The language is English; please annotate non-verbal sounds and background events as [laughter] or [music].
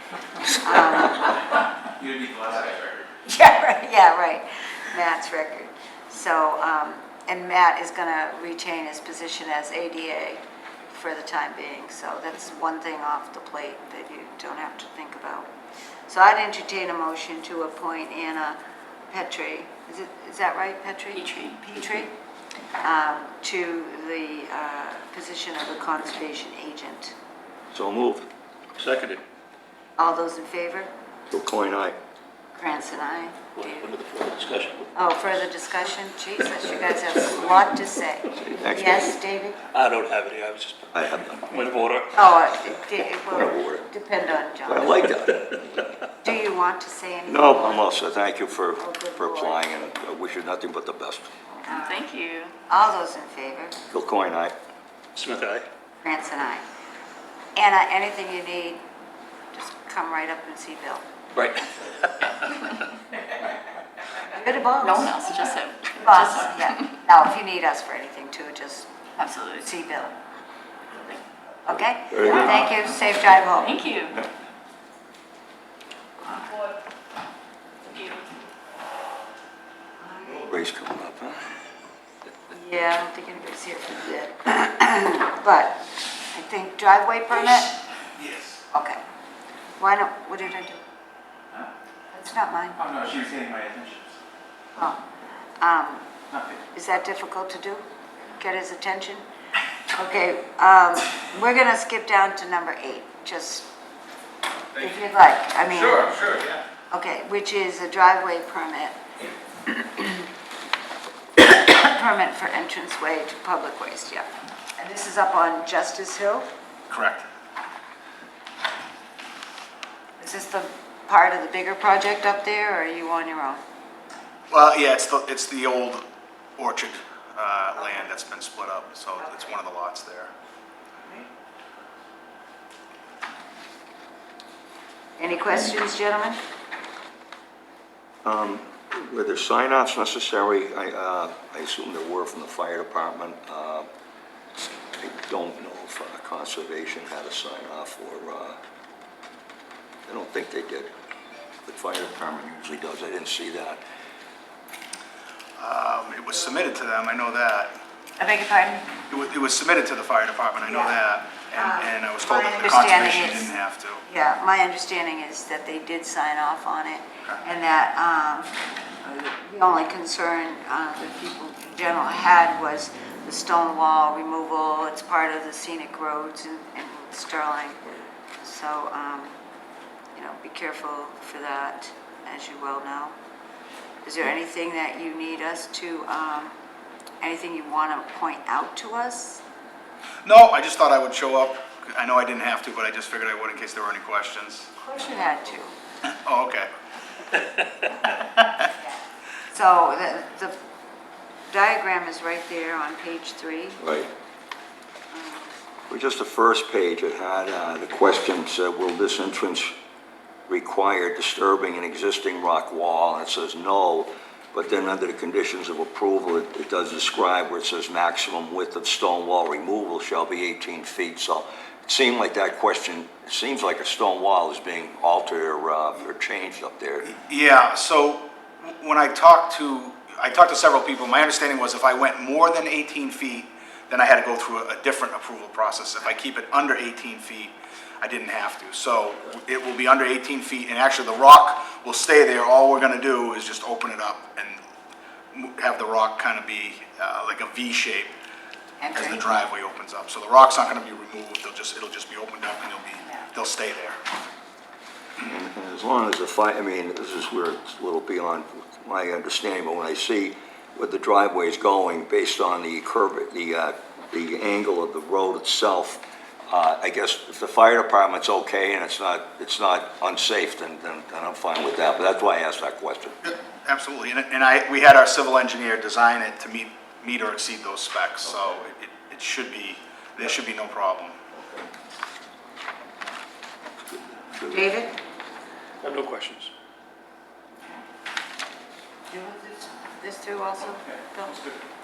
You'd be the last guy record. Yeah, right, yeah, right, Matt's record. So, um, and Matt is going to retain his position as ADA for the time being, so that's one thing off the plate that you don't have to think about. So I'd entertain a motion to appoint Anna Petrie, is it, is that right, Petrie? Petrie. Petrie, um, to the uh, position of a conservation agent. So moved. Seconded. All those in favor? Coin aye. Krantz and I. Under the further discussion. Oh, further discussion? Jesus, you guys have a lot to say. Actually- Yes, David? I don't have any, I was just, I have none. point of order. Oh, it- it it will Whatever. depend on I John. like that. Do you want to say anything? No, I'm all set. Thank you for, for applying and I wish you nothing but the best. And thank you. All those in favor? Bill Coin aye. Smith, aye. Grants and I. Anna, anything you need, just come right up and see Bill. Right. You're the boss. No one else, just him. Boss, Just him. yeah. Now, if you need us for anything too, just Absolutely. see Bill. Okay? Very good. Thank you. Safe drive home. Thank you. Thank you. Race coming up, huh? Yeah, I don't think anybody's here [clears throat] for that. But I think driveway permit, Yes. okay. Why don't, what did I do? It's not mine. Oh, no, she was getting my attention. Oh. Um, Nothing. Is that difficult to do? Get his attention? Okay, um, we're gonna skip down to number eight, just if you'd like. I mean, Sure, sure, yeah. Okay, which is a driveway permit. [coughs] Permit for entranceway to public waste, yeah. And this is up on Justice Hill? Correct. Is this the part of the bigger project up there, or are you on your own? Well, yeah, it's the, it's the old orchard uh, land that's been split up, so it's one of the lots there. Any questions, gentlemen? Were there sign-offs necessary? I, uh, I assume there were from the fire department. Uh, I don't know if uh, conservation had a sign-off or, uh, I don't think they did. The fire department usually does. I didn't see that. Um, It was submitted to them, I know that. I beg your pardon? It was, it was submitted to the fire department, I know Yeah. Uh, that. And, and I was told that My the understanding conservation is- didn't have to. Yeah, my understanding is that they did sign off on it, and that um, the only concern uh, that people in general had was the stone wall removal, it's part of the scenic roads in in Sterling. So, um, you know, be careful for that, as you well know. Is there anything that you need us to, um, anything you want to point out to us? No, I just thought I would show up. I know I didn't have to, but I just figured I would in case there were any questions. Of course you had to. Oh, okay. So the, the diagram is right there on page three. Right. Well, just the first page, it had, uh, the question said, will this entrance require disturbing an existing rock wall? And it says no, but then under the conditions of approval, it, it does describe where it says maximum width of stone wall removal shall be 18 feet. So it seemed like that question, it seems like a stone wall is being altered or, uh, or changed up there. Yeah, so w- when I talked to, I talked to several people, my understanding was if I went more than 18 feet, then I had to go through a a different approval process. If I keep it under 18 feet, I didn't have to. So it will be under 18 feet, and actually, the rock will stay there. All we're gonna do is just open it up and mo- have the rock kind of be uh, like a V shape as the Okay. driveway opens up. So the rock's not gonna be removed, they'll just, it'll just be opened up and they'll be, they'll stay there. And As long as the fire, I mean, this is where it's a little beyond my understanding, but when I see where the driveway is going based on the curve, the, uh, the angle of the road itself, uh, I guess if the fire department's okay and it's not, it's not unsafe, then, then then I'm fine with that, but that's why I asked that question. Absolutely, and and I, we had our civil engineer design it to meet, meet or exceed those specs, so it, it should be, there should be no problem. David? I have no questions. You want this- this through also? Bill?